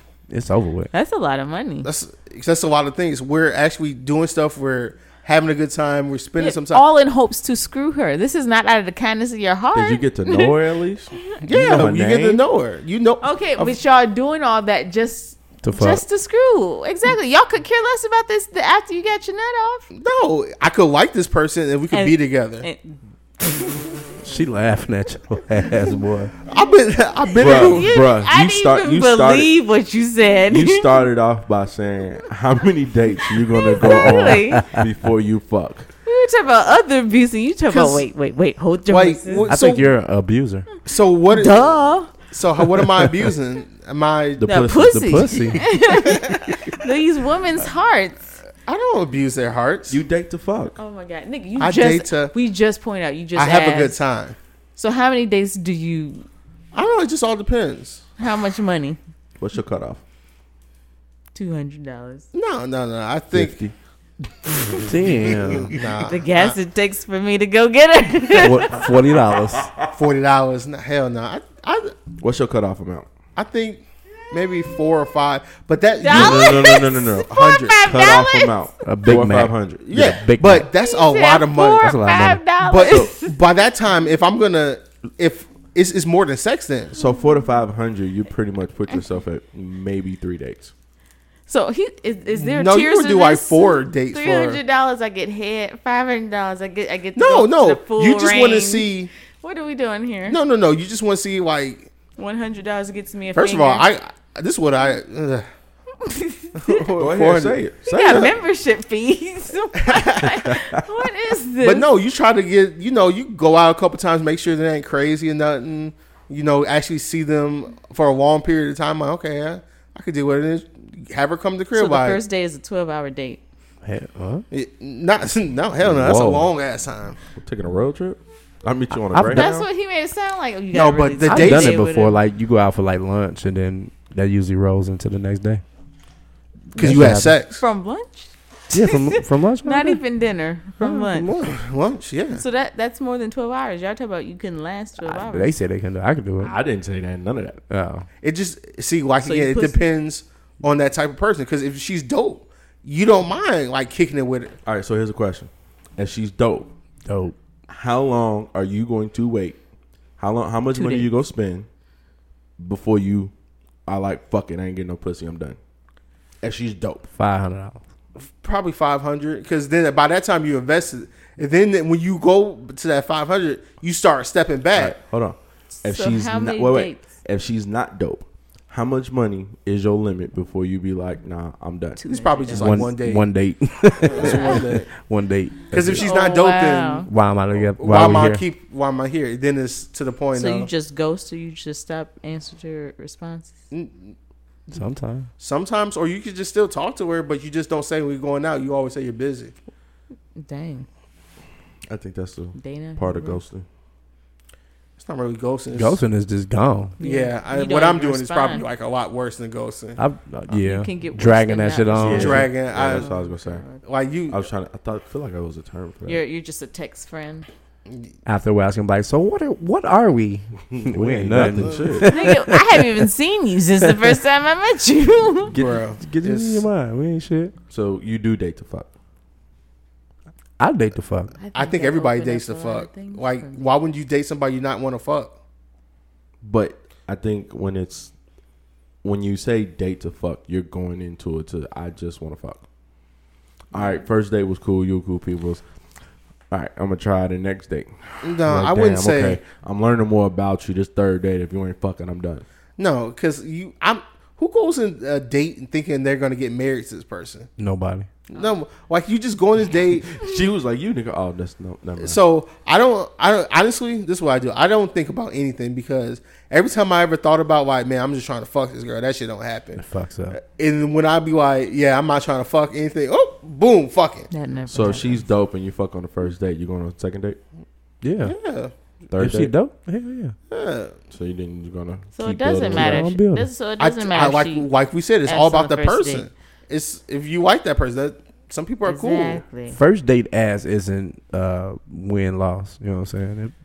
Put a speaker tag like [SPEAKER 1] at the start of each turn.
[SPEAKER 1] it's over with.
[SPEAKER 2] That's a lot of money.
[SPEAKER 3] that's 'cause that's a lot of things. We're actually doing stuff. We're having a good time. We're spending
[SPEAKER 2] Yeah,
[SPEAKER 3] some time.
[SPEAKER 2] all in hopes to screw her. This is not out of the kindness of your heart.
[SPEAKER 4] Did you get to know her at least?
[SPEAKER 3] yeah,
[SPEAKER 4] know her
[SPEAKER 3] you get to
[SPEAKER 4] name?
[SPEAKER 3] know her. You know.
[SPEAKER 2] okay, but y'all doing all that just
[SPEAKER 1] To fuck.
[SPEAKER 2] just to screw. Exactly. Y'all could care less about this th- after you got your nut off.
[SPEAKER 3] No, I could like this person and we could
[SPEAKER 2] And-
[SPEAKER 3] be together.
[SPEAKER 1] she laughing at your ass, boy.
[SPEAKER 3] I've been, I've been.
[SPEAKER 4] Bruh.
[SPEAKER 3] in-
[SPEAKER 2] You-
[SPEAKER 4] Bruh,
[SPEAKER 2] I
[SPEAKER 4] you
[SPEAKER 2] didn't
[SPEAKER 4] start-
[SPEAKER 2] even
[SPEAKER 4] you started-
[SPEAKER 2] believe what you said.
[SPEAKER 4] You started off by saying how many dates you gonna go on
[SPEAKER 2] Exactly.
[SPEAKER 4] before you fuck.
[SPEAKER 2] you talk about other abuse, and you talk about
[SPEAKER 3] 'Cause-
[SPEAKER 2] wait, wait, wait, hold your
[SPEAKER 3] Like,
[SPEAKER 2] horses.
[SPEAKER 3] what-
[SPEAKER 1] I
[SPEAKER 3] so,
[SPEAKER 1] think you're an abuser.
[SPEAKER 3] so what?
[SPEAKER 2] Duh,
[SPEAKER 3] So how, what am I abusing? Am I?
[SPEAKER 4] The
[SPEAKER 2] That
[SPEAKER 4] pussy.
[SPEAKER 1] The
[SPEAKER 2] pussy.
[SPEAKER 1] pussy.
[SPEAKER 2] these women's hearts.
[SPEAKER 3] I don't abuse their hearts.
[SPEAKER 4] You date to fuck.
[SPEAKER 2] Oh my god, Nick, you
[SPEAKER 3] I
[SPEAKER 2] just
[SPEAKER 3] date to-
[SPEAKER 2] we just point out you just
[SPEAKER 3] I have a good
[SPEAKER 2] asked.
[SPEAKER 3] time.
[SPEAKER 2] So how many days do you?
[SPEAKER 3] I don't know. It just all depends.
[SPEAKER 2] How much money?
[SPEAKER 4] What's your cutoff?
[SPEAKER 2] Two hundred dollars.
[SPEAKER 3] No, no, no. I think.
[SPEAKER 4] Fifty.
[SPEAKER 1] Damn.
[SPEAKER 3] Nah,
[SPEAKER 2] The gas it takes for me to go get her.
[SPEAKER 1] What- Forty dollars.
[SPEAKER 3] forty dollars. Hell no. I, I,
[SPEAKER 4] What's your cutoff amount?
[SPEAKER 3] I think maybe four or five. But that
[SPEAKER 4] No,
[SPEAKER 2] Dollar?
[SPEAKER 3] you,
[SPEAKER 4] no, no, no, no, no, no.
[SPEAKER 2] Four or
[SPEAKER 4] Hundred
[SPEAKER 2] five
[SPEAKER 4] cutoff
[SPEAKER 2] dollars?
[SPEAKER 4] amount.
[SPEAKER 1] A Big
[SPEAKER 4] Four or
[SPEAKER 1] Mac.
[SPEAKER 4] five hundred.
[SPEAKER 3] yeah,
[SPEAKER 1] Yeah, big
[SPEAKER 3] but
[SPEAKER 1] money.
[SPEAKER 3] that's a lot of money.
[SPEAKER 2] Four,
[SPEAKER 1] That's a lot of
[SPEAKER 2] five
[SPEAKER 3] But
[SPEAKER 2] dollars.
[SPEAKER 3] by that time, if I'm gonna, if it's, it's more than sex, then
[SPEAKER 4] So four to five hundred, you pretty much put yourself at maybe three dates.
[SPEAKER 2] So he is, is there
[SPEAKER 3] No, you
[SPEAKER 2] tiers
[SPEAKER 3] would
[SPEAKER 2] to
[SPEAKER 3] do, like,
[SPEAKER 2] this?
[SPEAKER 3] four dates for-
[SPEAKER 2] Three hundred dollars, I get head. Five hundred dollars, I get I get. to
[SPEAKER 3] no,
[SPEAKER 2] go
[SPEAKER 3] no.
[SPEAKER 2] to the full
[SPEAKER 3] You just want to
[SPEAKER 2] range.
[SPEAKER 3] see.
[SPEAKER 2] What are we doing here?
[SPEAKER 3] No, no, no. You just want to see like.
[SPEAKER 2] one hundred dollars gets me a.
[SPEAKER 3] First of
[SPEAKER 2] finger.
[SPEAKER 3] all, I this is what I. Ugh.
[SPEAKER 4] Go ahead,
[SPEAKER 3] 400.
[SPEAKER 4] say it. Say
[SPEAKER 2] We got
[SPEAKER 4] it.
[SPEAKER 2] membership fees. what is this?
[SPEAKER 3] But no, you try to get you know you go out a couple times, make sure they ain't crazy or nothing. You know, actually see them for a long period of time. Like, okay, I, I could do what it is. Have her come to the crib.
[SPEAKER 2] So the
[SPEAKER 3] like,
[SPEAKER 2] first day is a twelve-hour date.
[SPEAKER 1] Hey, huh?
[SPEAKER 3] it- not no hell no. That's a
[SPEAKER 1] Whoa.
[SPEAKER 3] long ass time.
[SPEAKER 4] Taking a road trip. I'll meet you on a
[SPEAKER 1] I've
[SPEAKER 4] break.
[SPEAKER 1] done-
[SPEAKER 2] That's what he made it sound like. You
[SPEAKER 3] No,
[SPEAKER 2] gotta
[SPEAKER 3] but
[SPEAKER 2] really
[SPEAKER 3] the
[SPEAKER 2] do
[SPEAKER 1] I've
[SPEAKER 3] dates-
[SPEAKER 1] done
[SPEAKER 2] day
[SPEAKER 1] it
[SPEAKER 2] with
[SPEAKER 1] before.
[SPEAKER 2] him.
[SPEAKER 1] Like you go out for like lunch, and then that usually rolls into the next day.
[SPEAKER 3] Because
[SPEAKER 1] That
[SPEAKER 3] you
[SPEAKER 1] shit
[SPEAKER 3] had sex.
[SPEAKER 2] from lunch,
[SPEAKER 1] Yeah, from from lunch.
[SPEAKER 2] not even dinner, from lunch.
[SPEAKER 3] Lunch, yeah.
[SPEAKER 2] So that that's more than twelve hours. Y'all talk about you can last twelve
[SPEAKER 1] I,
[SPEAKER 2] hours.
[SPEAKER 1] they said they can do. I can do it.
[SPEAKER 4] I didn't say that. None of that.
[SPEAKER 1] Oh,
[SPEAKER 3] It just see like
[SPEAKER 2] So you
[SPEAKER 3] again, it
[SPEAKER 2] pussy.
[SPEAKER 3] depends on that type of person. Because if she's dope, you don't mind like kicking it with her.
[SPEAKER 4] All right. So here's a question. If she's dope,
[SPEAKER 1] dope.
[SPEAKER 4] how long are you going to wait? How long? How much
[SPEAKER 2] Two
[SPEAKER 4] money
[SPEAKER 2] days.
[SPEAKER 4] you gonna spend before you? I like fuck it. I ain't getting no pussy. I'm done. And she's dope.
[SPEAKER 1] Five hundred dollars.
[SPEAKER 3] probably 500 because then by that time you invested and then when you go to that 500 you start stepping
[SPEAKER 4] All
[SPEAKER 3] back
[SPEAKER 4] right, hold on. If
[SPEAKER 2] So
[SPEAKER 4] she's
[SPEAKER 2] how
[SPEAKER 4] not,
[SPEAKER 2] many
[SPEAKER 4] wait, wait.
[SPEAKER 2] dates?
[SPEAKER 4] If she's not dope, how much money is your limit before you be like, nah, I'm done?
[SPEAKER 3] it's probably just like one,
[SPEAKER 1] one,
[SPEAKER 3] day
[SPEAKER 1] One date. one date.
[SPEAKER 3] because if
[SPEAKER 1] That's it.
[SPEAKER 3] she's
[SPEAKER 2] Oh,
[SPEAKER 3] not dope
[SPEAKER 2] wow.
[SPEAKER 3] then
[SPEAKER 1] why am I together?
[SPEAKER 3] why,
[SPEAKER 1] Why,
[SPEAKER 3] am
[SPEAKER 1] am
[SPEAKER 3] i
[SPEAKER 1] we here?
[SPEAKER 3] keep why am i here then it's to the point
[SPEAKER 2] So
[SPEAKER 3] of,
[SPEAKER 2] you just ghost, or you just stop answering to her responses.
[SPEAKER 1] Sometimes.
[SPEAKER 3] sometimes or you could just still talk to her but you just don't say we're going out you always say you're busy
[SPEAKER 2] Dang,
[SPEAKER 4] I think that's the
[SPEAKER 2] Dana.
[SPEAKER 4] part of
[SPEAKER 2] you were-
[SPEAKER 4] ghosting.
[SPEAKER 3] it's not really ghosting it's-
[SPEAKER 1] Ghosting is just gone.
[SPEAKER 3] yeah,
[SPEAKER 2] You
[SPEAKER 3] I,
[SPEAKER 2] don't
[SPEAKER 3] what i'm
[SPEAKER 2] even
[SPEAKER 3] doing is probably
[SPEAKER 2] respond.
[SPEAKER 3] like a lot worse than ghosting
[SPEAKER 1] I, uh, yeah.
[SPEAKER 2] can get worse
[SPEAKER 1] dragging
[SPEAKER 2] than
[SPEAKER 1] that shit
[SPEAKER 2] that.
[SPEAKER 1] on.
[SPEAKER 4] Yeah.
[SPEAKER 3] dragging
[SPEAKER 4] Yeah, that's what I was gonna say.
[SPEAKER 3] i like you
[SPEAKER 4] I was trying to. I thought. I feel like I was a term for that.
[SPEAKER 2] You're you're just a text friend.
[SPEAKER 1] After a while, it's gonna be like, so what? Are, what are we?
[SPEAKER 4] we ain't nothing. Shit.
[SPEAKER 2] Nigga, I haven't even seen you since the first time I met you.
[SPEAKER 1] Get,
[SPEAKER 3] Bro,
[SPEAKER 1] get this in
[SPEAKER 3] it's-
[SPEAKER 1] your mind. We ain't shit.
[SPEAKER 4] So you do date to fuck.
[SPEAKER 1] I date the fuck.
[SPEAKER 3] i think
[SPEAKER 2] that
[SPEAKER 3] everybody
[SPEAKER 2] opened
[SPEAKER 3] dates
[SPEAKER 2] up
[SPEAKER 3] the
[SPEAKER 2] a lot of
[SPEAKER 3] fuck
[SPEAKER 2] things
[SPEAKER 3] like
[SPEAKER 2] for me.
[SPEAKER 3] why wouldn't you date somebody you not want to fuck
[SPEAKER 4] But I think when it's when you say date to fuck, you're going into it to I just want to fuck. All right, first date was cool. You were cool people. All right, I'm gonna try the next date.
[SPEAKER 3] no
[SPEAKER 4] Like,
[SPEAKER 3] Uh, i wouldn't
[SPEAKER 4] damn,
[SPEAKER 3] say
[SPEAKER 4] okay, I'm learning more about you this third date. If you ain't fucking, I'm done.
[SPEAKER 3] No, because you, I'm. Who goes on a date and thinking they're going to get married to this person?
[SPEAKER 1] Nobody.
[SPEAKER 3] No, like you just go on this date.
[SPEAKER 4] She was like, "You nigga, oh that's no, never mind.
[SPEAKER 3] So I don't. I don't. Honestly, this is what I do. I don't think about anything because every time I ever thought about like, man, I'm just trying to fuck this girl. That shit don't happen.
[SPEAKER 1] fucks up.
[SPEAKER 3] And when I be like, yeah, I'm not trying to fuck anything. Oh, boom, fucking.
[SPEAKER 2] That never.
[SPEAKER 4] So if
[SPEAKER 2] happened.
[SPEAKER 4] she's dope, and you fuck on the first date. You going on a second date,
[SPEAKER 1] Yeah.
[SPEAKER 3] Yeah.
[SPEAKER 4] third
[SPEAKER 1] if she
[SPEAKER 4] date.
[SPEAKER 1] dope, hell yeah.
[SPEAKER 3] yeah.
[SPEAKER 4] so you didn't you're gonna.
[SPEAKER 2] So
[SPEAKER 4] keep
[SPEAKER 2] it doesn't
[SPEAKER 4] building.
[SPEAKER 2] matter.
[SPEAKER 1] on
[SPEAKER 2] if she-
[SPEAKER 1] building.
[SPEAKER 2] does- so it
[SPEAKER 3] I,
[SPEAKER 2] doesn't matter.
[SPEAKER 3] I like
[SPEAKER 2] if she,
[SPEAKER 3] like we said, it's
[SPEAKER 2] asks
[SPEAKER 3] all
[SPEAKER 2] on
[SPEAKER 3] about the
[SPEAKER 2] the first
[SPEAKER 3] person.
[SPEAKER 2] date.
[SPEAKER 3] It's if you like that person. That some people are cool.
[SPEAKER 2] exactly.
[SPEAKER 1] First date ass isn't uh, win loss. You know what I'm saying?